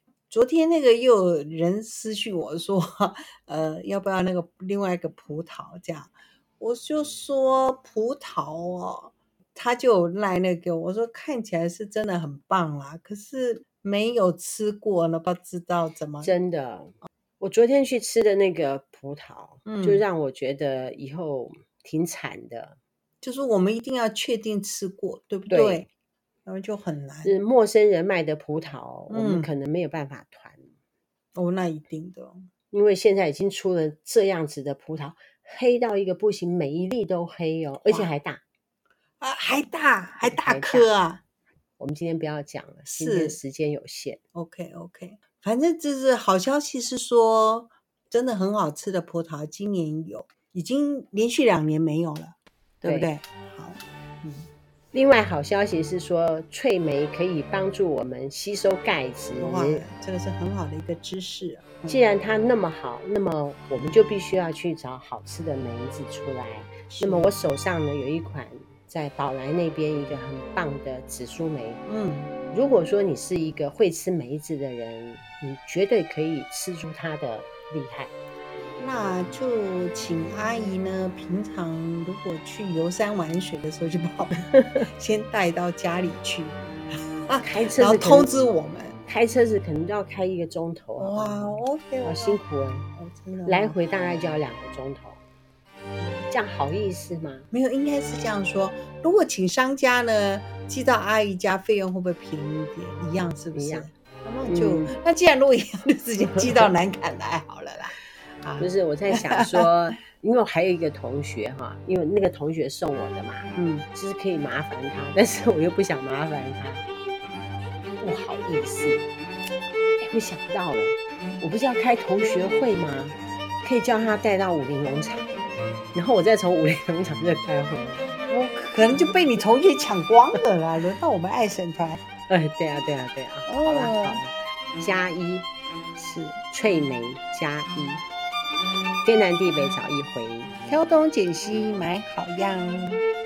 昨天那个又有人私讯我说，呃，要不要那个另外一个葡萄这样？我就说葡萄哦，他就赖那个，我说看起来是真的很棒啦，可是没有吃过呢，不知道怎么真的。我昨天去吃的那个葡萄，嗯，就让我觉得以后挺惨的。就是我们一定要确定吃过，对不对？对，然后就很难。是陌生人卖的葡萄，嗯，我们可能没有办法团。哦，那一定的，因为现在已经出了这样子的葡萄，黑到一个不行，每一粒都黑哦，而且还大啊，还大，还大颗啊。我们今天不要讲了，是今天时间有限。OK OK。反正就是好消息是说，真的很好吃的葡萄，今年有，已经连续两年没有了，对不？对好，嗯。另外好消息是说，脆梅可以帮助我们吸收钙质，哇，这个是很好的一个知识啊。既然它那么好，那么我们就必须要去找好吃的梅子出来。那么我手上呢，有一款。在宝来那边一个很棒的紫苏梅，嗯，如果说你是一个会吃梅子的人，你绝对可以吃出它的厉害。那就请阿姨呢，平常如果去游山玩水的时候，就把我们 先带到家里去啊，开车，然后通知我们。开车子可能都要开一个钟头，哇，OK，好辛苦啊，来回大概就要两个钟头。这样好意思吗？没有，应该是这样说。如果请商家呢寄到阿姨家，费用会不会便宜一点？一样是不是？那就、嗯、那既然如果一样，就直接寄到南坎来好了啦。啊，不是，我在想说，因为我还有一个同学哈，因为那个同学送我的嘛，嗯，就是可以麻烦他，但是我又不想麻烦他，不好意思。哎，我想到了，我不是要开同学会吗？可以叫他带到武林农场。然后我再从武林农场再开回来，我可能就被你同学抢光了啦。轮到我们爱神团，哎，对啊，对啊，对啊。哦，好了，好了，加一是翠梅加一，天南地北找一回，挑东拣西买好样。